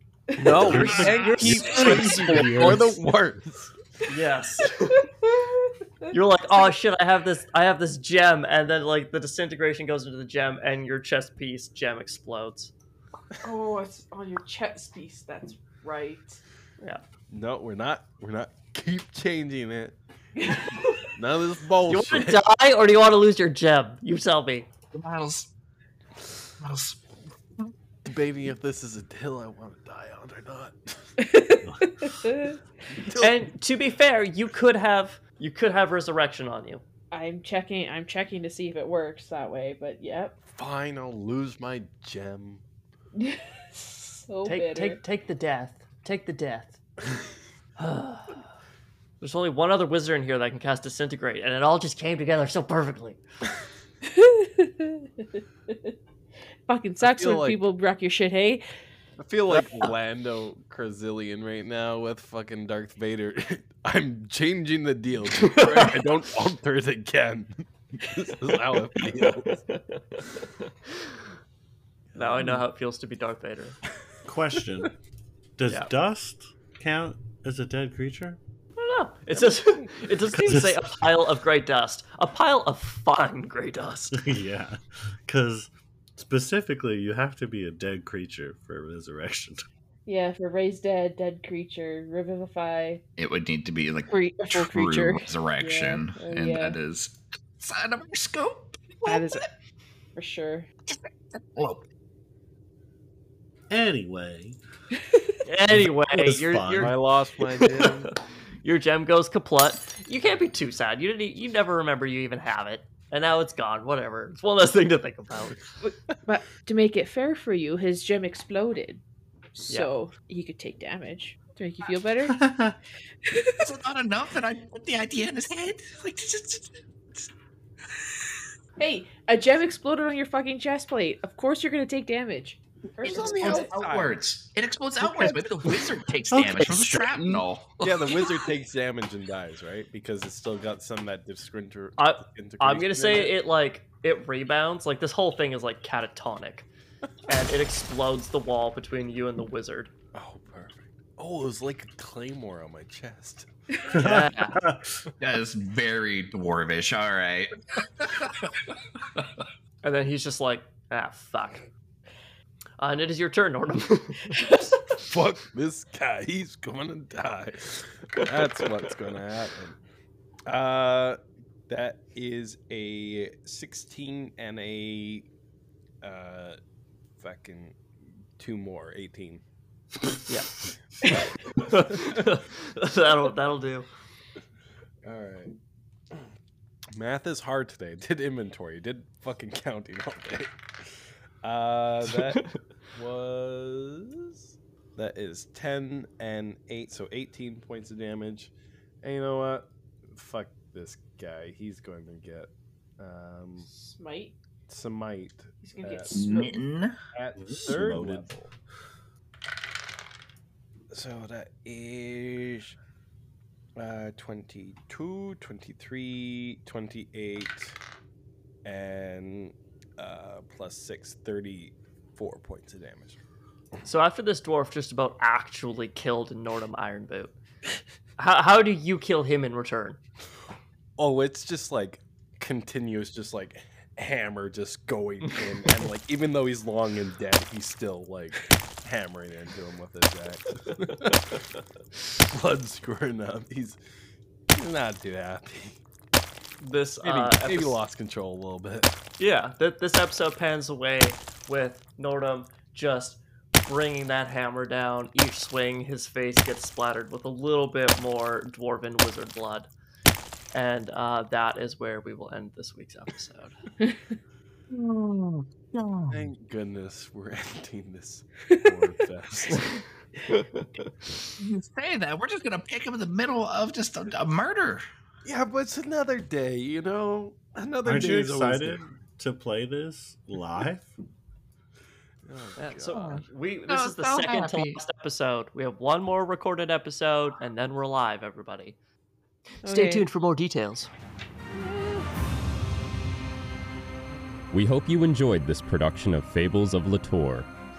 No, we You're- can't keep you're for the gears. worst. Yes. You're like, oh shit, I have this, I have this gem, and then like the disintegration goes into the gem, and your chest piece gem explodes. oh, it's on your chest piece. That's right. Yeah. No, we're not. We're not. Keep changing it. None of this Do you want to die, or do you want to lose your gem? You tell me. Miles, Miles, debating if this is a hill I want to die on or not. And to be fair, you could have, you could have resurrection on you. I'm checking. I'm checking to see if it works that way. But yep. Fine, I'll lose my gem. so Take, bitter. take, take the death. Take the death. There's only one other wizard in here that can cast disintegrate, and it all just came together so perfectly. Fucking sucks when like- people wreck your shit. Hey, I feel like Lando Calrissian right now with fucking Darth Vader. I'm changing the deal. I don't alter it again. this is how it feels. now I know how it feels to be Darth Vader. Question: Does Yeah. dust count as a dead creature? I don't know. It says it doesn't even say a pile of gray dust. A pile of fine gray dust. yeah, because specifically, you have to be a dead creature for resurrection. yeah, for raise dead, dead creature, revivify, it would need to be like cre- true creature. resurrection, Yeah, uh, and yeah. that is side of our scope. That is for sure. Well, Anyway, Anyway, was your fun. your I lost my gem. your gem goes kaput. You can't be too sad. You didn't. e- You never remember you even have it, and now it's gone. Whatever. It's one less thing to think about. But to make it fair for you, his gem exploded, so he could take damage. To make you feel better. is it not enough that I put the idea in his head? Like, just, hey, a gem exploded on your fucking chest plate. Of course you're gonna take damage. It It's on the explodes outside. outwards. It explodes outwards. but the wizard takes Okay, damage from the shrapnel. yeah, the wizard takes damage and dies, right? Because it's still got some that disintegration. I- I'm gonna say it. it like it rebounds. Like this whole thing is like catatonic, and it explodes the wall between you and the wizard. Oh, perfect. Oh, Oh, it was like a claymore on my chest. Yeah. That is very dwarvish. All right. and then he's just like, ah, fuck. Uh, and it is your turn, Nordhum. Fuck this guy. He's gonna die. That's what's gonna happen. Uh, that is a 16 and a uh, fucking two more, 18. yeah. that'll that'll do. All right. Math is hard today. Did inventory. Did fucking counting all day. Uh, that was that is ten and eight, so eighteen points of damage. And you know what? Fuck this guy. He's going to get um Smite. smite He's gonna get Uh, smoked. Mitten. at third low level. level. So that is uh, 22, 23, 28, and uh, plus 6, 34 points of damage. So after this dwarf just about actually killed Nordhum Ironboot, how how do you kill him in return? Oh, it's just like continuous, just like hammer just going in. and like, even though he's long and dead, he's still like hammering into him with his axe. Blood squirting up. He's, he's not too happy. This Maybe, uh, maybe epis- lost control a little bit. Yeah, th- this episode pans away with Nordhum just bringing that hammer down. Each swing, his face gets splattered with a little bit more dwarven wizard blood. And uh, that is where we will end this week's episode. Thank goodness we're ending this fest. You say that. We're just going to pick him in the middle of just a, a murder. Yeah, but it's another day, you know? Another Aren't day you is always excited to play this live? Oh, Yeah, so God. Uh, we oh, this No, is the so second happy. to last episode. We have one more recorded episode, and then we're live, everybody. Stay tuned for more details. We hope you enjoyed this production of Fables of Litore.